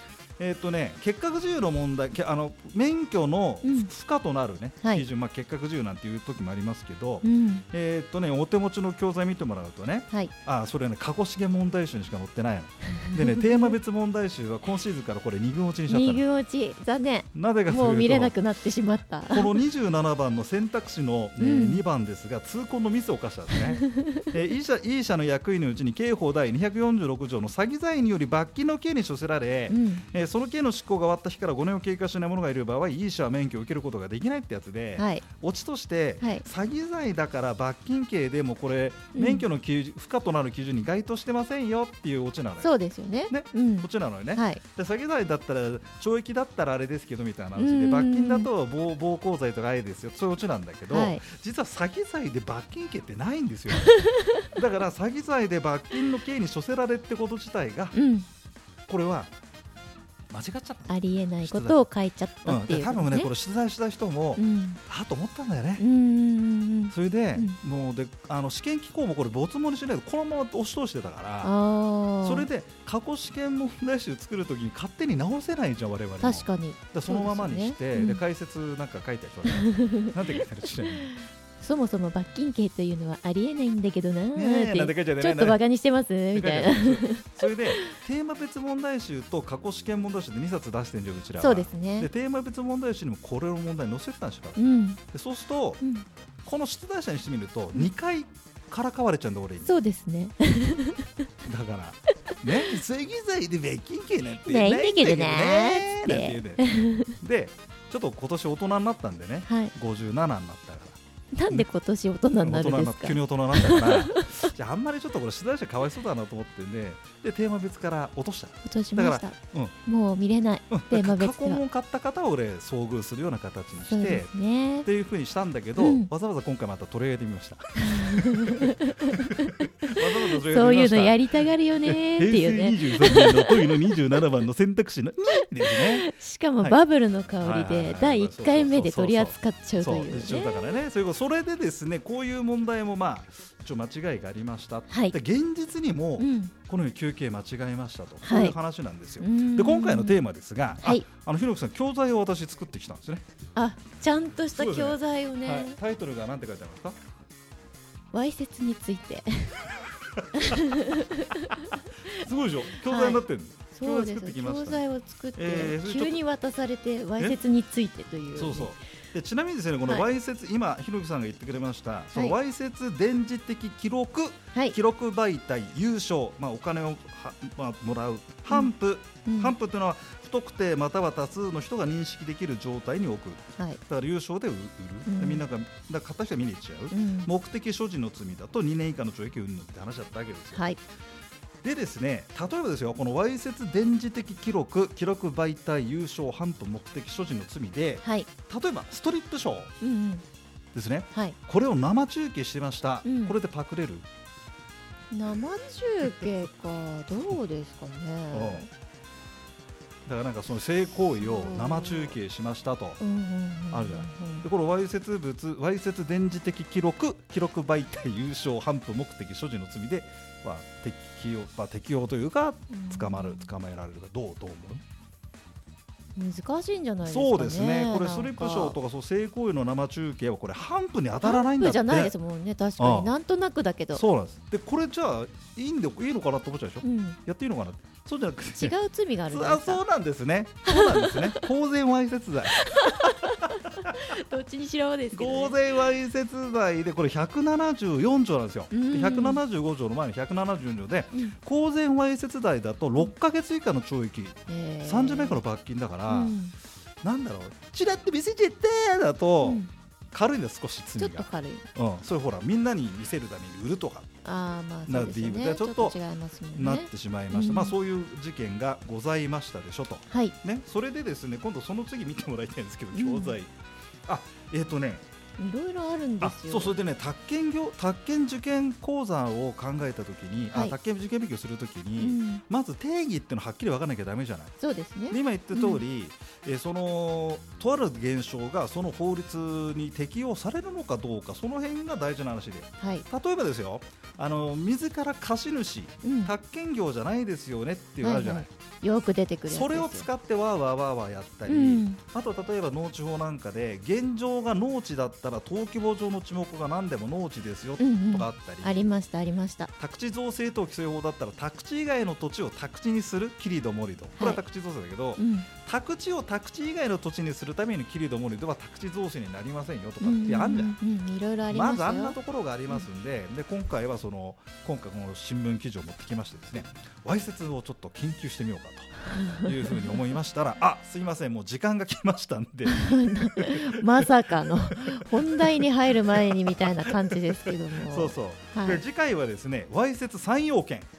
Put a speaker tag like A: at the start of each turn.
A: えーっ、とね、結核自由の問題、けあの免許の
B: うん
A: 不可となるね、
B: はい
A: 基準、まあ結核自由なんていう時もありますけど、
B: うん
A: えーっ、とね、お手持ちの教材見てもらうとね、
B: はい
A: あ、それはね、過去試験問題集にしか載ってないの。でね、テーマ別問題集は今シーズンからこれ二軍落ちにしちゃ
B: 二
A: ったの。
B: 軍落ち 残念
A: なぜかというと。
B: もう見れなくなってしまった。
A: この27番の選択肢の、え
B: うん
A: 2番ですが痛恨のミスを犯したんですね、 えー、医者医者の役員のうちに刑法第246条の詐欺罪により罰金の刑に処せられ、
B: うん
A: えーその刑の執行が終わった日から5年を経過しない者がいる場合、医師は免許を受けることができないってやつで、
B: はい、
A: オチとして、
B: はい
A: 詐欺罪だから罰金刑でもこれ、
B: うん
A: 免許の基準負荷となる基準に該当してませんよっていうオチなのよ。
B: そうですよね。
A: ね
B: うん、
A: オチなのよね、
B: はい、
A: で詐欺罪だったら懲役だったらあれですけどみたいな話
B: う
A: で
B: ん
A: 罰金だと暴暴行罪とかあれですよそういうオチなんだけど、
B: はい、
A: 実は詐欺罪で罰金刑ってないんです よだから詐欺罪で罰金の刑に処せられってこと自体が
B: うん、
A: これは間違っちゃった、
B: ありえないことを書いちゃった
A: うん
B: ってい
A: で
B: う、
A: 多分ねこれ取材した人も、
B: うん、
A: ああと思ったんだよね
B: うん、う、ん、うん、
A: それで、
B: うん
A: もうであの試験機構もこれ没問にしないでこのまま押し通してたから
B: ああ、
A: それで過去試験問題集作るときに勝手に直せないじゃん我々も
B: 確かに、
A: だからそのままにして
B: そう
A: で、
B: ですよねうん
A: 解説なんか書いた人はねなんて書いてある ちなみに
B: そもそも罰金刑というのはありえないんだけどなー
A: ねえなん
B: ってて、
A: 書いてある
B: ちょっとバカにしてますみたいな、
A: それでテーマ別問題集と過去試験問題集で2冊出してんじゃんうちらは
B: そうです
A: で
B: ね。
A: テーマ別問題集にもこれの問題載せてたんでしょ多
B: う
A: 分
B: ん、
A: でそうすると
B: うん、
A: この出題者にしてみると2回からかわれちゃうんだ俺に
B: そうですね。
A: だからね正義罪で別金刑なんて
B: ないんだけどな
A: ないんだけどね
B: ー
A: ーなんて言うねでちょっと今年大人になったんでね
B: はい、
A: 57になったから
B: なんで今年大人にな
A: 大人
B: るん
A: に
B: で
A: なっ
B: す
A: て急。
B: か
A: に大人にな ったからじゃああんまりちょっとこれ出題者かわいそうだなと思ってんででテーマ別から落とした、
B: 落としました。
A: うん
B: もう見れない。
A: うん、
B: テーマ別
A: 過去問買った方を俺遭遇するような形に
B: そう
A: して、
B: ですね
A: っ。ていうふうにしたんだけど、
B: うん
A: わざわざ今回また取り上げてみま した。わざわざ取り上げてみました
B: そういうのやりたがるよねーっていうね。
A: 平成23年の問いの27番の選択肢の2ですね。
B: しかも
A: はい
B: バブルの香り
A: はいはいはい
B: で
A: はい
B: 第1回目で取り扱っちゃうと
A: そ
B: いうう
A: 一応
B: ね
A: だからね、それこそそれでですね、こういう問題もまあちょ間違いがありました。
B: はい
A: で現実にも
B: うん
A: このように休憩間違えましたと、
B: い
A: そういう話なんですよ。
B: うん
A: で今回のテーマですが、あ
B: はい
A: あのひろきさん教材を私作ってきたんですね。
B: あちゃんとした教材を
A: はい
B: ね、
A: タイトルがなんて書いてありますか。
B: わいせつについて
A: すごいでしょ。教材になってるんです。
B: そう で
A: 教材作って
B: す
A: きました
B: 教材を作って
A: えーそれちょっと
B: 急に渡されてわいせつについてという
A: そうそうでちなみにですねこの
B: は
A: わいせつ、今ひろきさんが言ってくれましたそ
B: は
A: の
B: い
A: わいせつ電磁的記録、
B: はい
A: 記録媒体優勝、まあ、お金をは、まあ、もらう頒布、
B: うん
A: 頒布というのは不特定または多数の人が認識できる状態に置く
B: はい
A: だから優勝で売る、
B: うん
A: でみんながだから買った人は見に行っちゃう、
B: うん
A: 目的所持の罪だと2年以下の懲役云々って話だったわけですよ、
B: はい
A: でですね例えばですよこのわいせつ電磁的記録記録媒体優勝頒布目的所持の罪で
B: はい
A: 例えばストリップショー
B: うんうん
A: ですね
B: はい
A: これを生中継してました、
B: うん
A: これでパクれる、
B: 生中継かどうですか
A: うんだ
B: ね
A: からなんかその性行為を生中継しましたと、
B: うんうんうんう ん
A: あるじゃなでこのわいせつ物わいせつ電磁的記録記録媒体優勝反布目的所持の罪で、まあ、適用、まあ、適用というか
B: うん
A: 捕まる捕まえられるかどうどう思う
B: 難しいんじゃないですかね
A: そうですねこれストリップショーとかそう性行為の生中継はこれ反布に当たらないんだって
B: ランプじゃないですもんね確か
A: うん
B: になんとなくだけど
A: そうなんですでこれじゃあいいんでいいのかなと思っちゃうでしょ、
B: うん
A: やっていいのかなそうじゃなくて
B: 違う罪があるんです
A: あ
B: か
A: そうなんですね。そうなんですね。 公然わいせつ罪。
B: どっちにしろですけど、ね、
A: 公然わいせつ罪でこれ174条なんですよ。で
B: うん
A: 175条の前の174条で
B: うん
A: 公然わいせつ罪だと6ヶ月以下の懲役、
B: えー
A: 30年以下の罰金だから、
B: うん
A: なんだろう。ちらっと見せちゃってだと
B: うん
A: 軽いんだよ少し
B: ちょ
A: 罪
B: っと
A: が。
B: 軽い
A: うん。それほらみんなに見せるために売るとか
B: ああまあそうですよ
A: な DV
B: ね
A: ち
B: ち
A: ょ
B: ょ
A: っ
B: っ
A: と
B: と違いますもんね
A: なってしまいました。
B: うん
A: まあそういう事件がございましたでしょと。
B: はい
A: ね、それでですね今度その次見てもらいたいんですけど
B: うん
A: 教材、あえっ、とね
B: いろいろあるんで
A: あ
B: すよ
A: そうそれでね宅建業宅建受験講座を考えたときに、
B: はい
A: あ宅建受験勉強するとき
B: う
A: に、
B: ん、
A: まず定義っていうのはっきり分からなきゃだめじゃない。
B: そうですね
A: で今言った通り、えーそのとある現象がその法律に適用されるのかどうかその辺が大事な話で
B: はい
A: 例えばですよあの自ら貸主
B: うん
A: 宅建業じゃないですよねっていうのあるじゃない、
B: よく出てくるやつですよ
A: それを使ってわーわーわーわーやったり、
B: うん
A: あと例えば農地法なんかで現状が農地だったら登記簿上の地目が何でも農地ですよ
B: う
A: と
B: んうん
A: かあ
B: あ
A: ったり、
B: りましたありました
A: 宅地造成等規制法だったら宅地以外の土地を宅地にするキリドモリドこれは宅地造成だけど、
B: うん
A: 宅地を宅地以外の土地にするためにキリドモリドは宅地造成になりませんよとかってあるじゃん。
B: うんうんうんいろいろありま
A: ま
B: し
A: ず
B: た
A: あ
B: よ
A: んなところがありますんで,、で今回はその今回この新聞記事を持ってきましてですねわいせつをちょっと研究してみようかとというふうに思いましたらあすいませんもう時間が来ましたんで
B: まさかの本題に入る前にみたいな感じですけど も。
A: そうそう、
B: はい
A: で次回はですねわいせつ3要件
B: っ